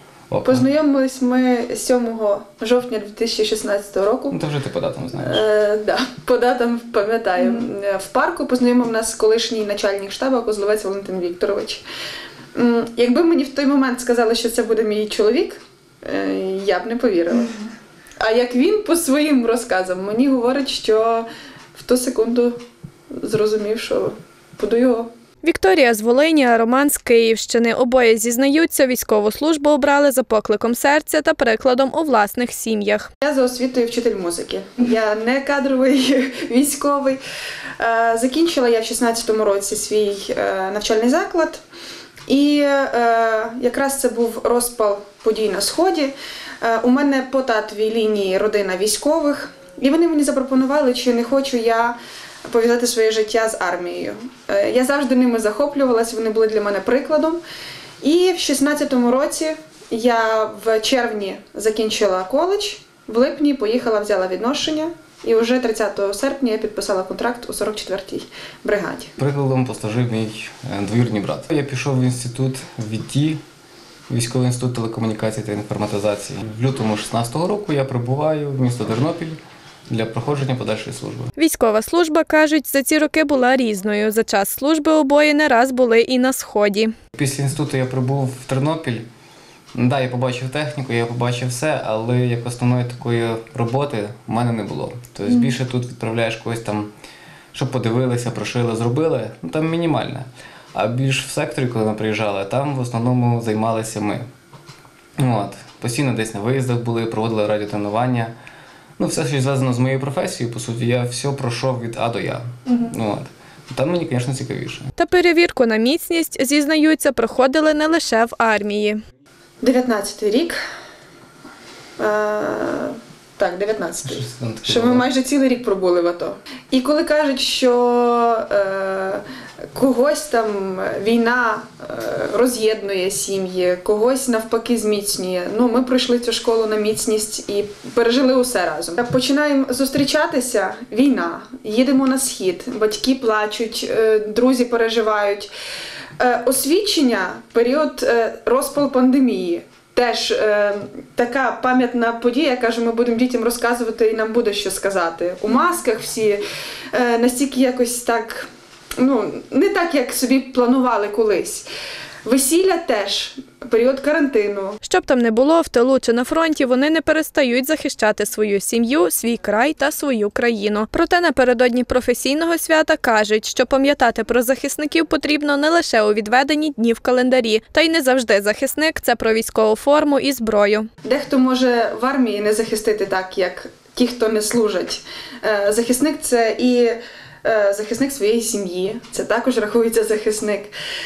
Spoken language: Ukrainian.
око. Познайомились ми 7 жовтня 2016 року. Ну, то вже ти по датам знаєш. Е, да, по датам пам'ятаю. Е, В парку познайомив нас колишній начальник штабу Козловець Валентин Вікторович. Якби мені в той момент сказали, що це буде мій чоловік, е, я б не повірила. А як він по своїм розказам мені говорить, що в ту секунду зрозумів, що буду його. Вікторія з Волині, Роман з Київщини. Обоє зізнаються, військову службу обрали за покликом серця та прикладом у власних сім'ях. Я за освітою вчитель музики. Я не кадровий військовий. Е, Закінчила я в 16-му році свій е, навчальний заклад. І е, якраз це був розпал подій на сході. У мене по татовій лінії родина військових, і вони мені запропонували, чи не хочу я пов'язати своє життя з армією. Е, Я завжди ними захоплювалася, вони були для мене прикладом. І в 16-му році я в червні закінчила коледж, в липні поїхала, взяла відношення, і вже 30 серпня я підписала контракт у 44-й бригаді. Прикладом послужив мій е, двоюрідний брат. Я пішов в інститут в ВІТІ, військовий інститут телекомунікації та інформатизації. В лютому 16-го року я прибуваю в місто Тернопіль для проходження подальшої служби. Військова служба, кажуть, за ці роки була різною. За час служби обоє не раз були і на сході. Після інституту я прибув в Тернопіль. Да, я побачив техніку, я побачив все, але як основної такої роботи в мене не було. Тобто більше тут відправляєш когось там, щоб подивилися, прошили, зробили, ну там мінімальне. А більш в секторі, коли ми приїжджали, там в основному займалися ми. От. Постійно десь на виїздах були, проводили радіотренування. Ну, все, що зв'язано з моєю професією, по суті, я все пройшов від А до Я. От. Там мені, звісно, цікавіше. Та перевірку на міцність, зізнаються, проходили не лише в армії. 19-й рік. Е, так, 19-й. Щось там таке Що ми майже цілий рік пробули в АТО. І коли кажуть, що е, когось там війна е, роз'єднує сім'ї, когось навпаки зміцнює. Ну, ми пройшли цю школу на міцність і пережили усе разом. Починаємо зустрічатися. Війна, їдемо на схід, батьки плачуть, е, друзі переживають. Е, освідчення період е, розпал пандемії. Теж е, така пам'ятна подія, каже, ми будемо дітям розказувати і нам буде що сказати. У масках всі е, настільки якось так, ну, не так, як собі планували колись. Весілля теж, період карантину. Щоб там не було в тилу чи на фронті, вони не перестають захищати свою сім'ю, свій край та свою країну. Проте напередодні професійного свята кажуть, що пам'ятати про захисників потрібно не лише у відведені дні в календарі, та й не завжди захисник це про військову форму і зброю. Дехто може в армії не захистити так, як ті, хто не служать. Е, Захисник це і захисник своєї сім'ї, це також рахується захисник.